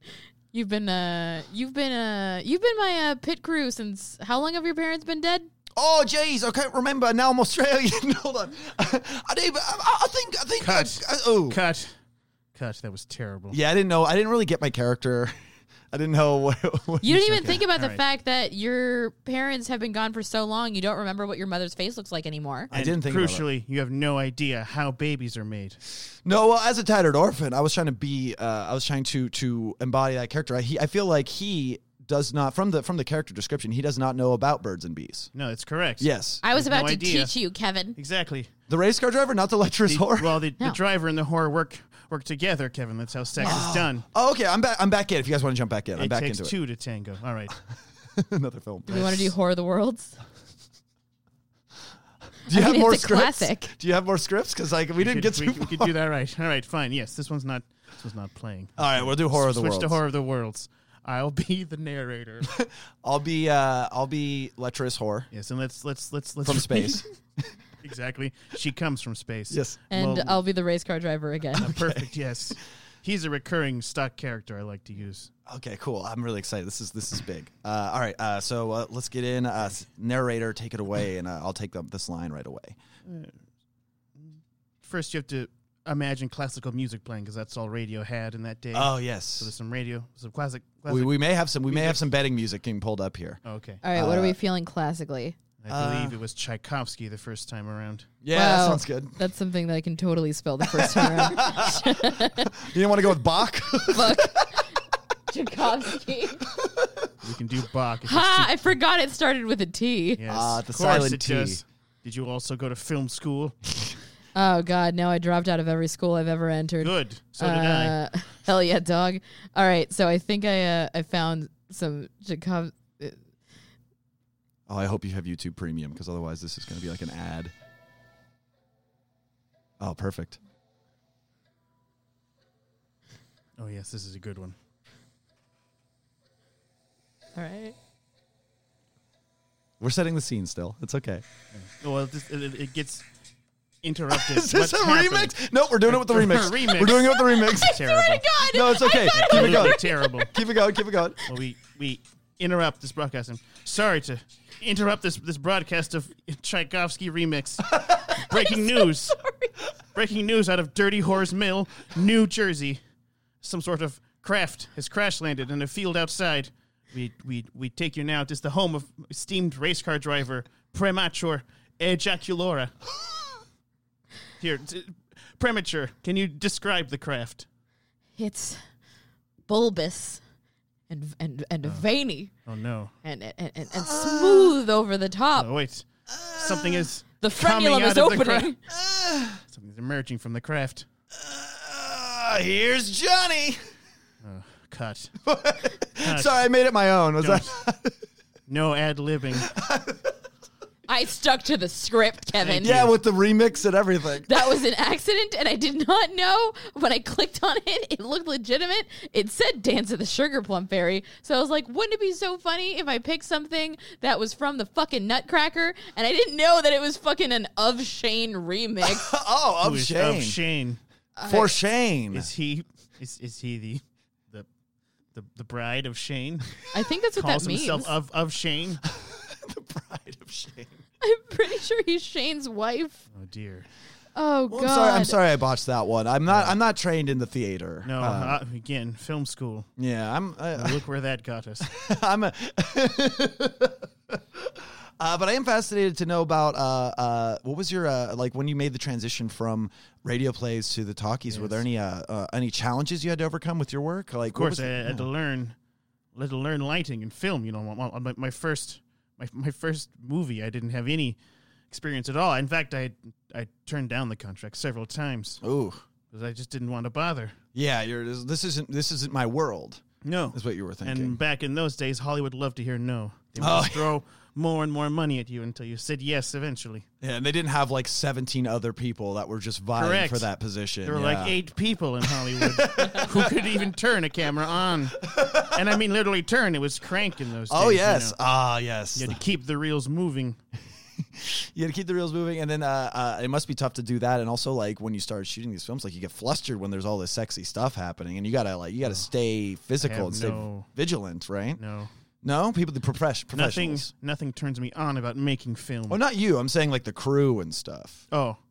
You've been uh, you've been uh, you've been my uh, pit crew since how long have your parents been dead? Oh, jeez, I can't remember. Now I'm Australian. Hold on. I do. I, I think. I think. Cut. I- I- oh. Cut. Cut. That was terrible. Yeah, I didn't know. I didn't really get my character. I didn't know what. what You didn't even think about the Alright. fact that your parents have been gone for so long, you don't remember what your mother's face looks like anymore. I didn't think. about that. Crucially, you have no idea how babies are made. No, well, as a tattered orphan, I was trying to be, uh, I was trying to to embody that character. I, he, I feel like he does not from the from the character description, he does not know about birds and bees. No, that's correct. Yes, I was have about no to idea. teach you, Kevin. Exactly. the race car driver, not the lecherous The- whore. well, the, No. the driver and the whore work work together, Kevin. That's how sex is done. oh, okay, I'm back. I'm back in. If you guys want to jump back in, I'm It back takes into two to tango. All right. it. Another film. Do we want to do Horror of the Worlds? Do you I have mean, more it's a scripts? classic. Do you have more scripts? Because like we, didn't could, get we, to. we could do that right. All right, fine. Yes, this one's not this one's not playing. All right, we'll do horror of the Switch world. to Horror of the Worlds. I'll be the narrator. I'll be uh, I'll be lecherous whore yes, and let's let's let's let's from space. exactly. She comes from space. Yes. And Well, I'll be the race car driver again. perfect. Yes. He's a recurring stock character I like to use. Okay, cool. I'm really excited. This is this is big. Uh, all right, uh, so uh, let's get in. Uh, s- narrator, take it away, and uh, I'll take up this line right away. First, you have to imagine classical music playing because that's all radio had in that day. Oh so there's yes, some radio, some classic. we, classic we may have some we may have some betting music getting pulled up here. oh, okay. All right, Uh, what are we feeling classically? I believe it was Tchaikovsky the first time around. Yeah, that Wow. sounds good. That's something that I can totally spell the first time around. You didn't want to go with Bach? Fuck. Tchaikovsky. We can do Bach. If it's Ha! too- I forgot it started with a T. yes, Ah, of the course silent it T. does. Did you also go to film school? Oh God, now I dropped out of every school I've ever entered. Good. So did I. Uh, hell yeah, dog. All right, so I think I uh, I found some uh, Tchaikov. oh, I hope you have YouTube Premium because otherwise this is going to be like an ad. Oh, perfect. Oh yes, this is a good one. All right. We're setting the scene still. It's okay. Oh, Well, this, it, it gets interrupted. Is this What's a happened? remix? No, we're doing it with the remix. Remix. We're doing it with the remix. Terrible. God. No, it's okay. Keep it Absolutely going. terrible. Keep it going. Keep it going. Well, we we interrupt this broadcast. I'm sorry to interrupt this this broadcast of Tchaikovsky remix. Breaking news. Breaking news out of Dirty Whore's Mill, New Jersey. Some sort of craft has crash landed in a field outside. We we we take you now to the home of esteemed race car driver Premature Ejaculora. Here, t- Premature, can you describe the craft? It's bulbous and and and veiny Oh no. and and, and, and smooth over the top. Oh wait, something is Uh, the coming frenulum out is of the cra- opening. Something's emerging from the craft. Uh, here's Johnny. Cut. Sorry, I made it my own. Was that? No ad libbing. I stuck to the script, Kevin. Yeah, with the remix and everything. That was an accident, and I did not know. When I clicked on it, it looked legitimate. It said Dance of the Sugar Plum Fairy. So I was like, wouldn't it be so funny if I picked something that was from the fucking Nutcracker? And I didn't know that it was fucking an Of Shane remix. Oh, Who of is- shame. Of Shane. For Shane. Is he? Is is he the the the, the bride of Shane? I think that's what Calls that means. himself of of Shane. the pride of shame. I'm pretty sure he's Shane's wife. Oh dear. Oh, Well, God. I'm sorry. I'm sorry I botched that one. I'm not. I'm not trained in the theater. No. Uh, uh, again, film school. yeah, I'm. Uh, Look where that got us. I'm a. Uh, but I am fascinated to know about uh, uh, what was your uh, like when you made the transition from radio plays to the talkies. Were there any uh, uh, any challenges you had to overcome with your work? Like, Of course, I had to learn, had to learn lighting and film. You know, my, my, my first, my, my first movie, I didn't have any experience at all. In fact, I I turned down the contract several times Ooh, because I just didn't want to bother. yeah. You're this, this isn't this isn't my world. No, Is what you were thinking. and back in those days, Hollywood loved to hear no. They would Oh. just throw more and more money at you until you said yes. Eventually, Yeah, and they didn't have like 17 other people that were just vying Correct. for that position. there were Yeah. like eight people in Hollywood who could even turn a camera on, and I mean literally turn. It was crank in those. Oh days, you yes, know. ah yes. You had to keep the reels moving. You had to keep the reels moving, and then uh, uh, it must be tough to do that. And also, like when you start shooting these films, like you get flustered when there's all this sexy stuff happening, and you gotta like you gotta stay physical and stay no- vigilant, right? No. No, people the profession nothing professionals. nothing turns me on about making film. Oh, not you. I'm saying like the crew and stuff. Oh,